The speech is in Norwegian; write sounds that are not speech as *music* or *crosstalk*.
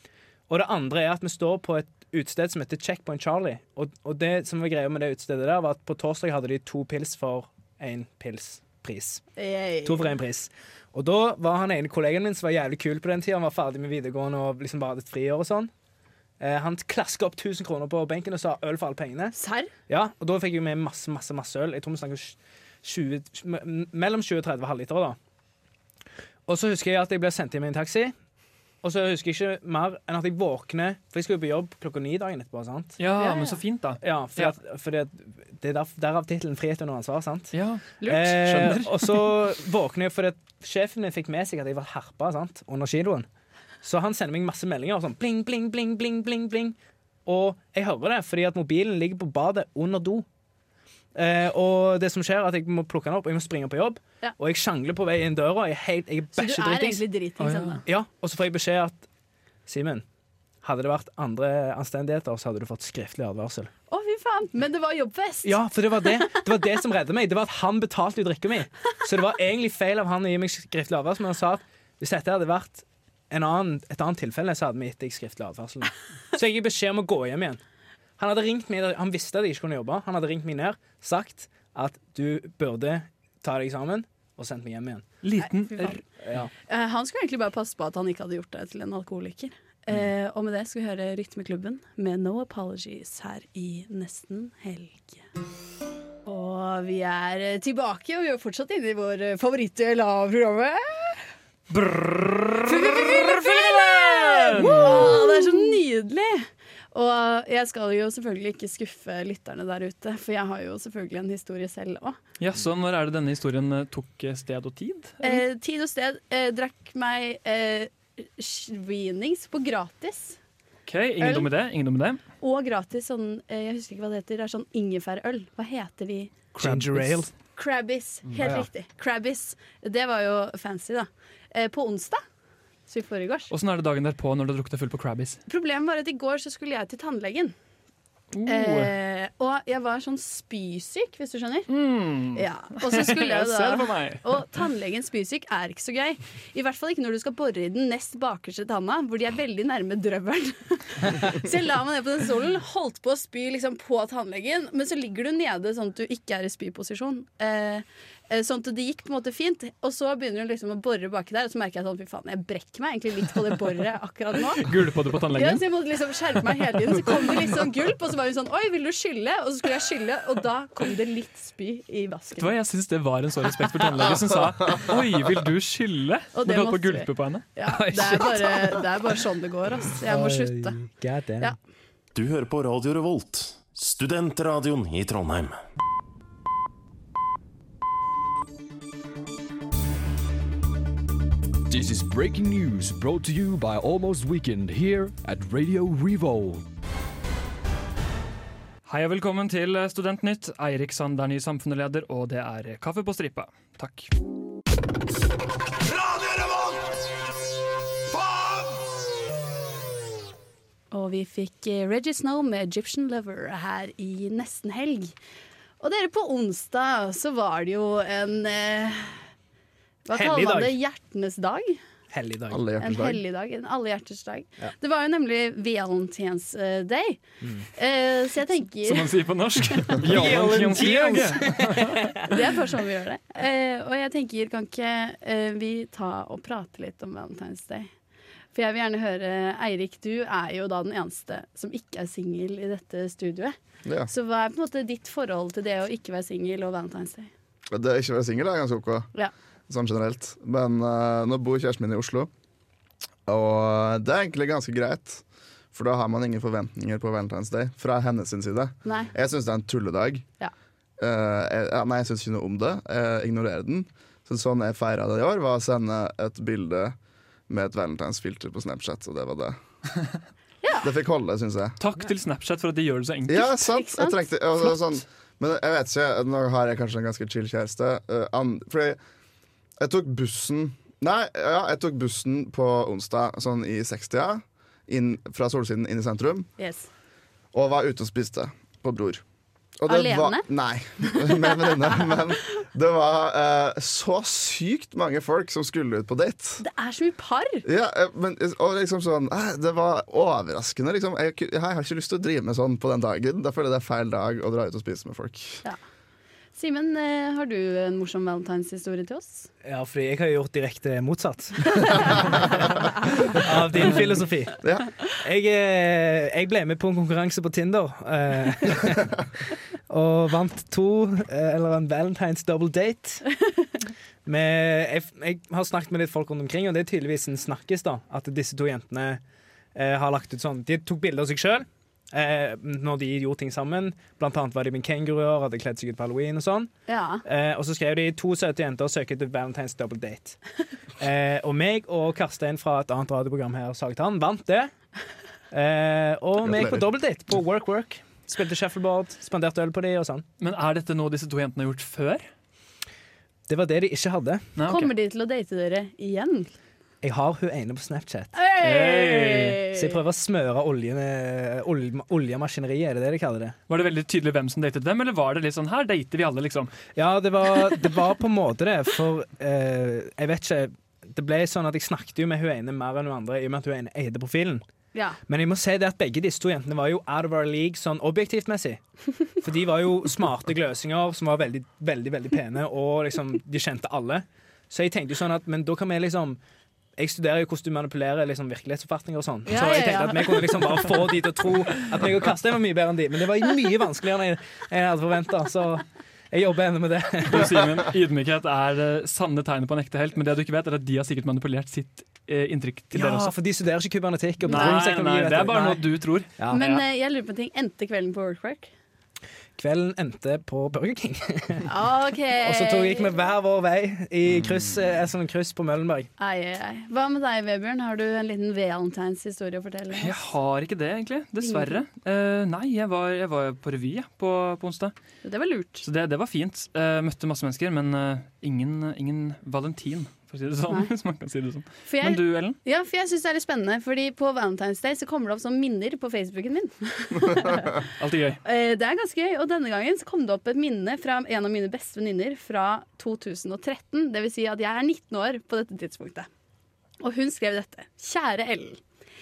Og det andre er at vi står på et utested som heter Checkpoint Charlie. Og, og det som var greia med det utestedet der, var at på torsdag hadde de to pils for én pils pris. Yay. To for én pris. Og da var han ene kollegaen min som var jævlig kul på den tida. Han var ferdig med videregående og liksom bare hadde et friår og sånn. Eh, han klaska opp 1000 kroner på benken og sa øl for alle pengene. Serr? Ja, og da fikk jeg med masse, masse, masse øl. Jeg tror vi snakker sj- 20, m- mellom 20 og 30 halvlitere, da. Og så husker jeg at jeg ble sendt hjem i en taxi. Og så husker jeg ikke mer enn at jeg våkner, for jeg skulle jo på jobb klokka ni dagen etterpå. sant? Ja, men så fint, da. Ja, fordi, Ja. At, fordi at det er der, derav tittelen 'Frihet under ansvar'. sant? Ja, lurt. Eh, Skjønner. og så våkner jeg fordi at sjefen min fikk med seg at jeg var herpa sant? under kiloen. Så han sender meg masse meldinger og sånn bling, bling, bling, bling, bling, bling. Og jeg hører det fordi at mobilen ligger på badet under do. Eh, og det som skjer er at jeg må plukke den opp, og jeg må springe på jobb. Ja. Og jeg sjangler på vei inn døra. Jeg er helt, jeg er Så du bæsjedritings. er liksom- egentlig dritings ennå? Ja, og så får jeg beskjed at Simen, hadde det vært andre anstendigheter, så hadde du fått skriftlig advarsel. Å, fy faen! Men det var jobbfest! Ja, for det var det Det var det som reddet meg. Det var at han betalte jo drikka mi. Så det var egentlig feil av han å gi meg skriftlig advarsel, men han sa at hvis dette hadde vært en annen, et annet tilfelle, så hadde vi gitt deg skriftlig advarsel. Så jeg gikk beskjed om å gå hjem igjen. Han hadde ringt meg, han visste at jeg ikke kunne jobbe. Han hadde ringt meg ned, sagt at du burde ta deg sammen, og sendt meg hjem igjen. Liten Nei, fy faen. Ja. Eh, han skulle egentlig bare passe på at han ikke hadde gjort deg til en alkoholiker. Eh, og med det skal vi høre Rytmeklubben med No Apologies her i Nesten helg. Og vi er eh, tilbake, og vi er fortsatt inne i vår eh, favorittdel av programmet. Brrrrfillet! Det er så nydelig! Og jeg skal jo selvfølgelig ikke skuffe lytterne der ute, for jeg har jo selvfølgelig en historie selv òg. Ja, så når er det denne historien eh, tok eh, sted og tid? Eh, tid og sted. Eh, drakk meg eh, svinings på gratis. Ok, ingen Øl. dum idé. Ingen dum idé. Og gratis sånn eh, Jeg husker ikke hva det heter. Det er sånn ingefærøl. Hva heter de? Ginger ale. Crabbis. Helt Mm, Ja. riktig. Crabbis. Det var jo fancy, da. Eh, på onsdag. Så i forgårs. Åssen er det dagen derpå når du har drukket deg full på Crabbies? Problemet var at i går så skulle jeg til tannlegen. Uh. Eh, og jeg var sånn spysyk, hvis du skjønner. Ja. Og så skulle jeg Mm. *laughs* Jeg da ser det for meg. Og tannlegens spysyk er ikke så gøy. I hvert fall ikke når du skal bore i den nest bakerste tanna, hvor de er veldig nærme drøvelen. *laughs* så jeg la meg ned på den stolen, holdt på å spy liksom på tannlegen, men så ligger du nede sånn at du ikke er i spyposisjon. Eh, eh, Sånn at det gikk på en måte fint, og så begynner du liksom å bore baki der. Og så merker jeg sånn, fy faen, jeg brekker meg egentlig litt på det boret akkurat *laughs* nå. Gulpa du på Ja, tannlegen? så jeg måtte liksom skjerpe meg hele tiden. Så kom det litt sånn gulp, og så var hun sånn Oi, vil du skylle? Og så skulle jeg skylle, og da kom det litt spy i vasken. Vet du hva, Jeg syns det var en så respekt for tannlegen som sa Oi, vil du skylle? Og Når det du holdt på å måtte vi. gulpe på henne. Ja, det, er bare, det er bare sånn det går, ass. Jeg må slutte. Ja. Du hører på Radio Revolt, studentradioen i Trondheim. This is breaking news brought to you by Almost Weekend here at Radio Revolt. Hei og velkommen til Studentnytt. Eirik Sand er ny samfunnsleder, og det er kaffe på stripa. Takk. Og vi fikk eh, Reggie Snow med 'Egyptian Lover' her i nesten helg. Og dere, på onsdag så var det jo en eh, Hva kaller man Helligdag. det? Hjertenes dag? Helligdag. En helligdag. En allehjerters dag. Ja. Det var jo nemlig Valentine's eh, Day. Eh, så jeg tenker Som man sier på norsk. Det er bare sånn vi gjør det. Eh, og jeg tenker, kan ikke eh, vi ta og prate litt om Valentine's Day? For jeg vil gjerne høre, Eirik, du er jo da den eneste som ikke er singel i dette studioet. Ja. Så hva er på en måte ditt forhold til det å ikke være singel og Valentine's Day? Det å ikke være singel er ganske ok. Ja. sånn generelt. Men eh, nå bor kjæresten min i Oslo, og eh, det er egentlig ganske greit. For da har man ingen forventninger på Valentine's Day fra hennes sin side. Nei. Jeg syns det er en tulledag. Ja. Eh, jeg, ja, nei, jeg syns ikke noe om det. Jeg ignorerer den. Så sånn jeg feira det i år, var å sende et bilde med et valentinsfilter på Snapchat, og det var det. Det fikk holde, syns jeg. Takk til Snapchat for at de gjør det så enkelt. Ja, sant. Jeg trengte, og, og, Flott. sånn, men jeg vet ikke, nå har jeg kanskje en ganske chill kjæreste. eh, an- fordi jeg, jeg tok bussen Nei, ja, jeg tok bussen på onsdag sånn i 60-a. inn- Fra Solsiden inn i sentrum. Yes. Og var ute og spiste på Bror. Og Alene? Var, nei, *laughs* med en venninne. Men det var eh, så sykt mange folk som skulle ut på date. Det er så mye par! Ja, eh, men, og liksom sånn, eh, det var overraskende. Liksom. Jeg, jeg har ikke lyst til å drive med sånn på den dagen. Da føler jeg det er feil dag å dra ut og spise med folk. Ja. Simen, eh, har du en morsom valentinshistorie til oss? Ja, fordi jeg har gjort direkte motsatt av din filosofi. Jeg, eh, jeg ble med på en konkurranse på Tinder eh, *laughs* og vant to, eh, eller en Valentine's double date. Med, jeg, jeg har snakket med litt folk rundt omkring, og det er tydeligvis en snakkis da, at disse to jentene eh, har lagt ut sånn De tok bilder av seg sjøl eh, når de gjorde ting sammen. Blant annet var de med kenguruer, hadde kledd seg ut på halloween og sånn. Ja. Eh, og så skrev de to søte jenter søker etter Valentine's double date. Eh, og meg og Karstein fra et annet radioprogram her, Sagtann, vant det. Eh, og vi gikk på double date på Work Work. Spilte shuffleboard, spanderte øl på de og sånn. Men er dette noe disse to jentene har gjort før? Det var det de ikke hadde. Kommer de til å date dere igjen? Jeg har hun ene på Snapchat. Hey! Så jeg prøver å smøre oljene ol- oljemaskineriet, er det det de kaller det? Var det veldig tydelig hvem som datet hvem, eller var det litt sånn her dater vi alle, liksom? Ja, det var, det var på en måte det, for eh, jeg vet ikke Det ble sånn at jeg snakket jo med hun ene mer enn hun andre, i og med at hun ene eide profilen. Ja. Men jeg må si det at begge disse to jentene var jo out of our league sånn objektivt messig. For de var jo smarte gløsinger som var veldig, veldig veldig pene, og liksom, de kjente alle. Så jeg tenkte jo sånn at Men da kan vi liksom jeg studerer jo hvordan du manipulerer liksom virkelighetsoppfatninger og sånn. Ja, så jeg ja, ja. tenkte at vi kunne liksom bare få de til å tro at meg og Karstein var mye bedre enn de. Men det var mye vanskeligere enn jeg, enn jeg hadde forventa, så jeg jobber ennå med det. Du, Simen, ydmykhet er eh, sanne tegnet på en ekte helt, men det du ikke vet, er at de har sikkert manipulert sitt eh, inntrykk til Ja, dere også. for de studerer ikke kubernetikk. Og Nei, petroleumsteknologi, nei, vet det er du. bare Nei. noe du tror. Men eh, jeg lurer på en ting. Endte kvelden på Workwork? Kvelden endte på Burger King. OK. *laughs* og så tok- gikk vi hver vår vei i kryss, eh, sånn kryss på Møllenberg. Ai, ai, ai. Hva med deg, Vebjørn? Har du en liten valentinshistorie å fortelle? Jeg har ikke det, egentlig. Dessverre. Eh, nei, jeg var, jeg var på revy jeg, på, på onsdag. Det var lurt. Så det, det var fint. Eh, møtte masse mennesker, men eh, ingen, ingen valentin, for å si det sånn. *laughs* Hvis man kan si det sånn. For jeg- Men du, Ellen? Ja, for jeg synes det er litt spennende, fordi på Valentine's Day så kommer det opp sånn minner på Facebooken min. Alltid gøy. Eh, Det er ganske gøy, og denne gangen så kom det opp et minne fra en av mine beste venninner fra 2013. Det vil si at jeg er 19 år på dette tidspunktet. Og hun skrev dette. Kjære Ellen.